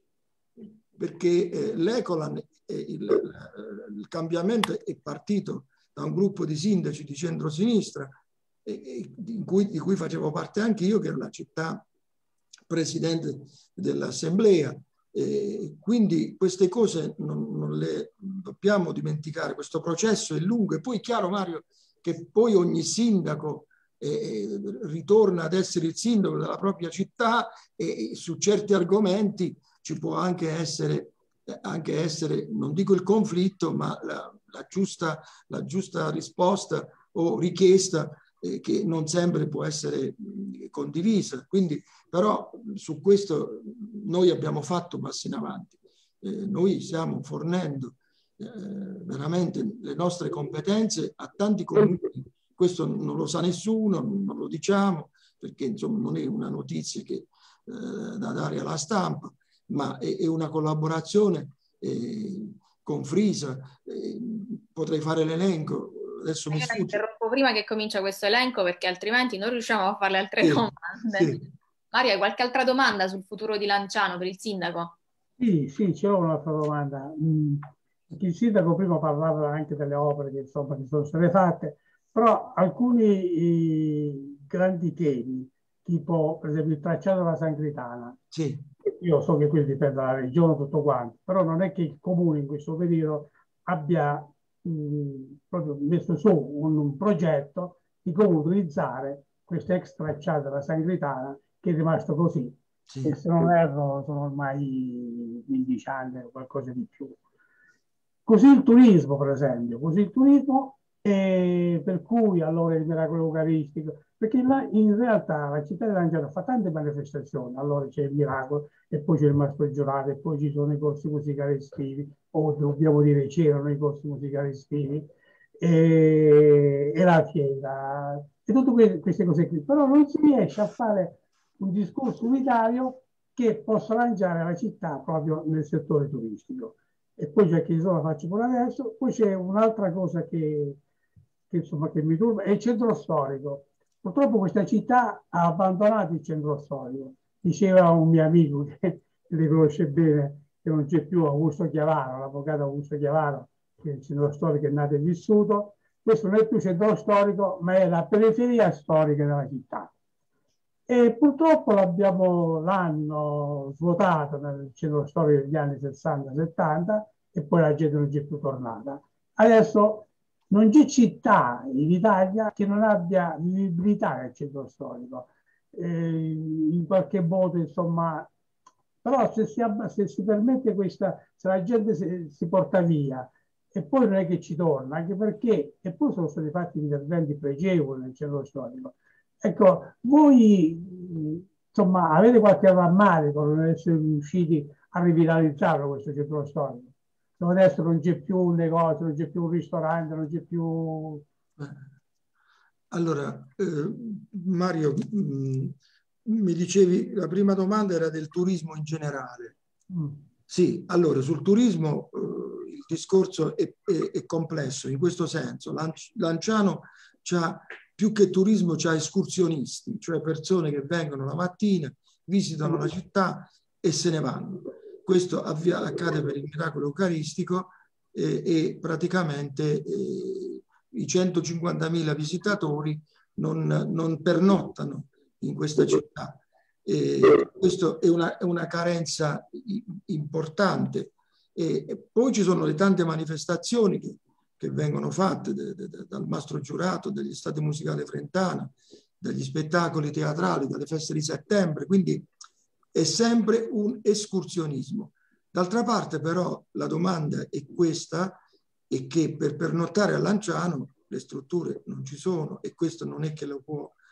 perché eh, l'Ecolan, eh, il, il, cambiamento è partito da un gruppo di sindaci di centrosinistra, eh, di, cui, di cui facevo parte anche io, che era la città presidente dell'assemblea, Eh, quindi queste cose non, non, le dobbiamo dimenticare, questo processo è lungo. E poi è chiaro Mario che poi ogni sindaco eh, ritorna ad essere il sindaco della propria città e, e su certi argomenti ci può anche essere, anche essere non dico il conflitto, ma la, la, giusta, la giusta risposta o richiesta eh, che non sempre può essere condivisa. Quindi, però su questo noi abbiamo fatto passi in avanti. Eh, noi stiamo fornendo eh, veramente le nostre competenze a tanti comuni. Questo non lo sa nessuno, non lo diciamo, perché insomma non è una notizia che, eh, da dare alla stampa, ma è, è una collaborazione eh, con Frisa. Eh, potrei fare l'elenco, adesso mi sfugge. Prima che comincia questo elenco perché altrimenti non riusciamo a fare le altre sì, domande. Sì. Mario, hai qualche altra domanda sul futuro di Lanciano per il sindaco? Sì, sì, c'è un'altra domanda. Mm, il sindaco prima parlava anche delle opere che, insomma, che sono state fatte, però alcuni grandi temi, tipo per esempio il tracciato della Sangritana, sì. io so che quello dipende dalla regione, tutto quanto, però non è che il comune in questo periodo abbia proprio messo su un, un, progetto di come utilizzare questo ex tracciato della Sangritana che è rimasto così. Sì. E se non erro sono ormai 15 anni o qualcosa di più. Così il turismo, per esempio, così il turismo, e per cui allora il miracolo eucaristico, perché là, in realtà la città di Lanciano fa tante manifestazioni, allora c'è il miracolo e poi c'è il mastro giurato e poi ci sono i corsi musicali estivi, o dobbiamo dire c'erano i corsi musicali estivi, e, e la fiera, e tutte queste cose qui, però non si riesce a fare un discorso unitario che possa lanciare la città proprio nel settore turistico. E poi c'è che insomma faccio pure adesso, poi c'è un'altra cosa che, che, insomma, che mi turba, è il centro storico Purtroppo questa città ha abbandonato il centro storico. Diceva un mio amico che li conosce bene, che non c'è più Augusto Chiavaro, l'avvocato Augusto Chiavaro, che è il centro storico è nato e vissuto. Questo non è più centro storico, ma è la periferia storica della città. E purtroppo l'hanno svuotato nel centro storico degli anni 60-70 e poi la gente non c'è più tornata. Adesso non c'è città in Italia che non abbia vivibilità nel centro storico. Eh, in qualche modo, insomma, però se si, se si permette questa, se la gente si, si, porta via e poi non è che ci torna, anche perché, e poi sono stati fatti interventi pregevoli nel centro storico. Ecco, voi insomma avete qualche rammarico non essere riusciti a rivitalizzarlo questo centro storico? adesso non c'è più un negozio, non c'è più un ristorante, non c'è più... Allora, eh, Mario, mh, mm, mi dicevi, la prima domanda era del turismo in generale. Mm. Sì, allora, sul turismo eh, il discorso è, è, è, complesso in questo senso. Lanciano c'ha, più che turismo c'ha escursionisti, cioè persone che vengono la mattina, visitano la città e se ne vanno questo avvia, accade per il miracolo eucaristico eh, e praticamente eh, i 150.000 visitatori non, non, pernottano in questa città. E questa è una, è una, carenza importante. E, poi ci sono le tante manifestazioni che, che vengono fatte de, de, de, dal Mastro Giurato, dagli Stati Musicali Frentana, dagli spettacoli teatrali, dalle feste di settembre. Quindi è sempre un escursionismo. D'altra parte però la domanda è questa, è che per pernottare a Lanciano le strutture non ci sono e questo non è che lo può